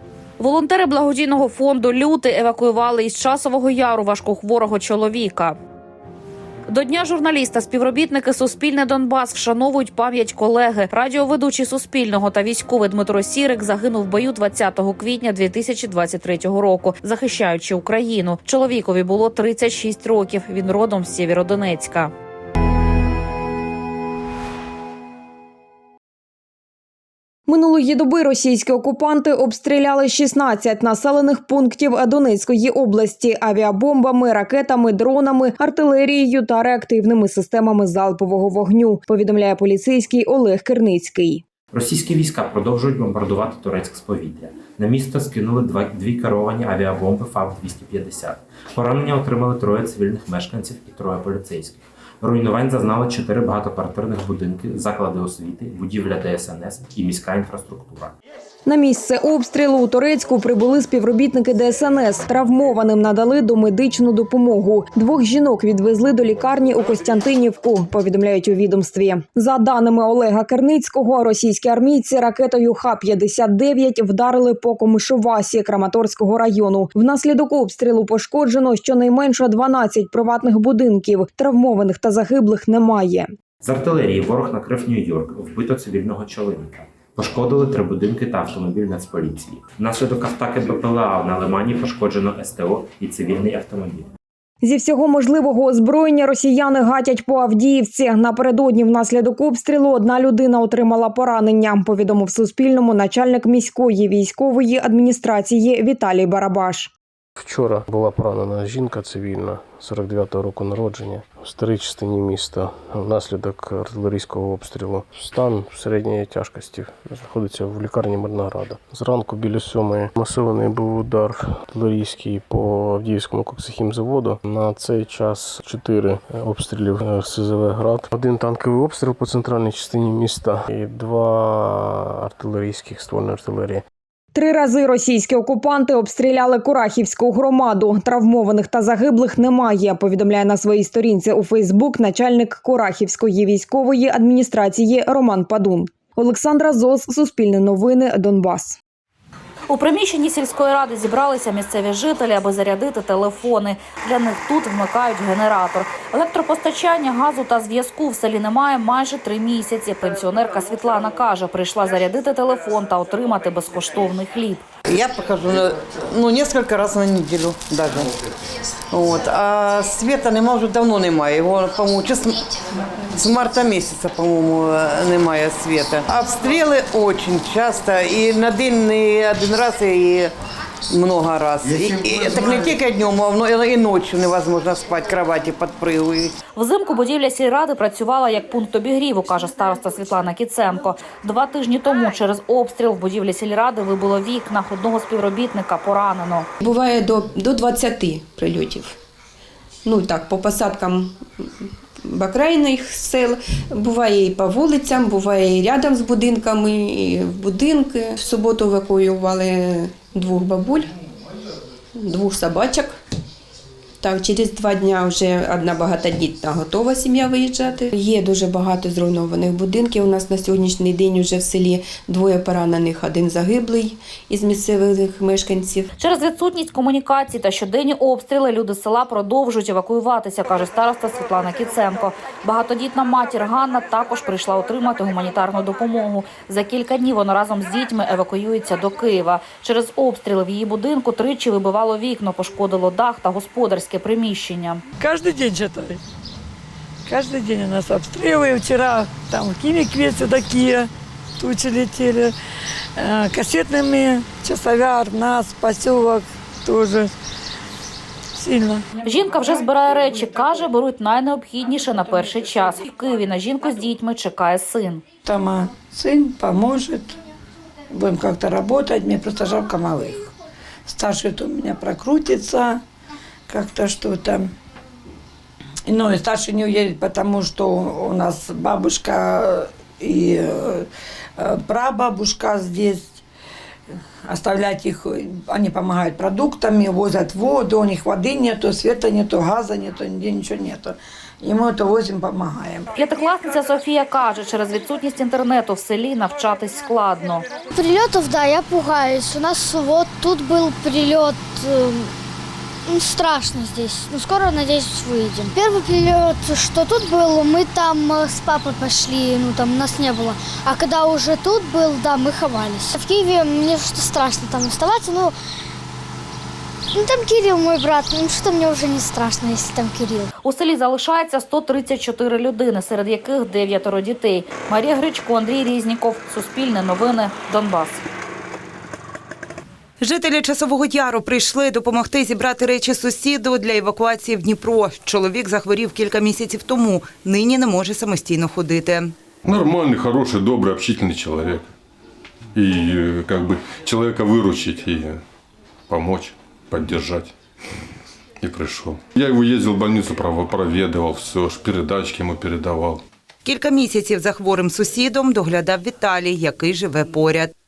Волонтери благодійного фонду Люти евакуювали із часового яру важкохворого чоловіка. До дня журналіста співробітники Суспільне Донбас вшановують пам'ять колеги. Радіоведучий Суспільного та військовий Дмитро Сірик загинув в бою 20 квітня 2023 року, захищаючи Україну. Чоловікові було 36 років. Він родом з Сєвєродонецька. Минулої доби російські окупанти обстріляли 16 населених пунктів Донецької області авіабомбами, ракетами, дронами, артилерією та реактивними системами залпового вогню. Повідомляє поліцейський Олег Керницький. Російські війська продовжують бомбардувати Турецьк з повітря. На місто скинули дві керовані авіабомби ФАБ-250. Поранення отримали троє цивільних мешканців і троє поліцейських. Руйнувань зазнали чотири багатоквартирних будинки, заклади освіти, будівля ДСНС і міська інфраструктура. На місце обстрілу у Турецьку прибули співробітники ДСНС. Травмованим надали домедичну допомогу. Двох жінок відвезли до лікарні у Костянтинівку. Повідомляють у відомстві. За даними Олега Керницького, російські армійці ракетою Х-59 вдарили по Комишувасі Краматорського району. Внаслідок обстрілу пошкоджено щонайменше 12 приватних будинків. Травмованих та загиблих немає. З артилерії ворог накрив Нью-Йорк, вбито цивільного чоловіка. Пошкодили три будинки та автомобіль Нацполіції. Внаслідок атаки БПЛА на Лимані пошкоджено СТО і цивільний автомобіль. Зі всього можливого озброєння росіяни гатять по Авдіївці. Напередодні внаслідок обстрілу одна людина отримала поранення. Повідомив Суспільному начальник міської військової адміністрації Віталій Барабаш. Вчора була поранена жінка цивільна 49-го року народження в старій частині міста внаслідок артилерійського обстрілу. Стан середньої тяжкості знаходиться в лікарні Мирнограда. Зранку біля сьомої масований був удар артилерійський по Авдіївському коксихімзаводу. На цей час чотири обстрілів СЗВ град, один танковий обстріл по центральній частині міста і два артилерійських ствольної артилерії. Три рази російські окупанти обстріляли Курахівську громаду. Травмованих та загиблих немає. Повідомляє на своїй сторінці у Фейсбук начальник Курахівської військової адміністрації Роман Падун. Олександра Зос, Суспільне новини, Донбас. У приміщенні сільської ради зібралися місцеві жителі, аби зарядити телефони. Для них тут вмикають генератор. Електропостачання, газу та зв'язку в селі немає майже три місяці. Пенсіонерка Світлана каже, прийшла зарядити телефон та отримати безкоштовний хліб. Я на- ну, несколько раз на неделю даже. Вот. А света нема вже давно немає. Його, по-моєму, з, марта місяця, по-моєму, е, немає света. Обстріли дуже часто. І на день не один раз, і много раз. І, і, так не тільки днем, а ну, і ночі невозможно спати, кроваті підпригують. Взимку будівля сільради працювала як пункт обігріву, каже староста Світлана Кіценко. Два тижні тому через обстріл в будівлі сільради вибило вікна. Одного співробітника поранено. Буває до, до 20 прильотів. Ну так, по посадкам бакрайних сел, буває і по вулицям, буває і рядом з будинками, і в будинки. В суботу евакуювали двох бабуль, двох собачок. Так, через два дні вже одна багатодітна готова сім'я виїжджати. Є дуже багато зруйнованих будинків. У нас на сьогоднішній день вже в селі двоє поранених, один загиблий із місцевих мешканців. Через відсутність комунікації та щоденні обстріли люди села продовжують евакуюватися, каже староста Світлана Кіценко. Багатодітна матір Ганна також прийшла отримати гуманітарну допомогу. За кілька днів вона разом з дітьми евакуюється до Києва. Через обстріли в її будинку тричі вибивало вікно, пошкодило дах та складське приміщення. Кожен день читаю. Кожен день у нас обстріли. Вчора там в такі, тучі летіли. Э, Касетними часовяр, нас, посілок теж. Сильно. Жінка вже збирає речі, каже, беруть найнеобхідніше на перший час. В Києві на жінку з дітьми чекає син. Там син поможе, будемо як-то працювати, мені просто жалко малих. Старший у мене прокрутиться, как-то что-то. Ну, и Саша не уедет, потому что у нас бабушка и э, прабабушка здесь. Оставлять их, они помогают продуктами, возят воду, у них воды нету, света нету, газа нету, нигде ничего нету. І ми то возимо, допомагаємо. П'ятикласниця Софія каже, через відсутність інтернету в селі навчатись складно. Прильотів, да, я пугаюсь. У нас вот тут був прильот ем, Ну, страшно здесь. Но скоро, надеюсь, выйдем. Первый перелет, что тут был, мы там э, с папой пошли, ну там нас не было. А когда уже тут был, да, мы ховались. В Киеве мне что страшно там оставаться, ну, ну там Кирил, мой брат, ну що мені вже не страшно, якщо там Кирил. У селі залишається 134 людини, серед яких дев'ятеро дітей. Марія Гречко, Андрій Різніков, Суспільне новини, Донбас. Жителі часового яру прийшли допомогти зібрати речі сусіду для евакуації в Дніпро. Чоловік захворів кілька місяців тому. Нині не може самостійно ходити. Нормальний, хороший, добрий, общительний чоловік. І е, как би, чоловіка виручити і допомогти, підтримати. І прийшов. Я його їздив в больницю, провідував, все ж передачки йому передавав. Кілька місяців за хворим сусідом доглядав Віталій, який живе поряд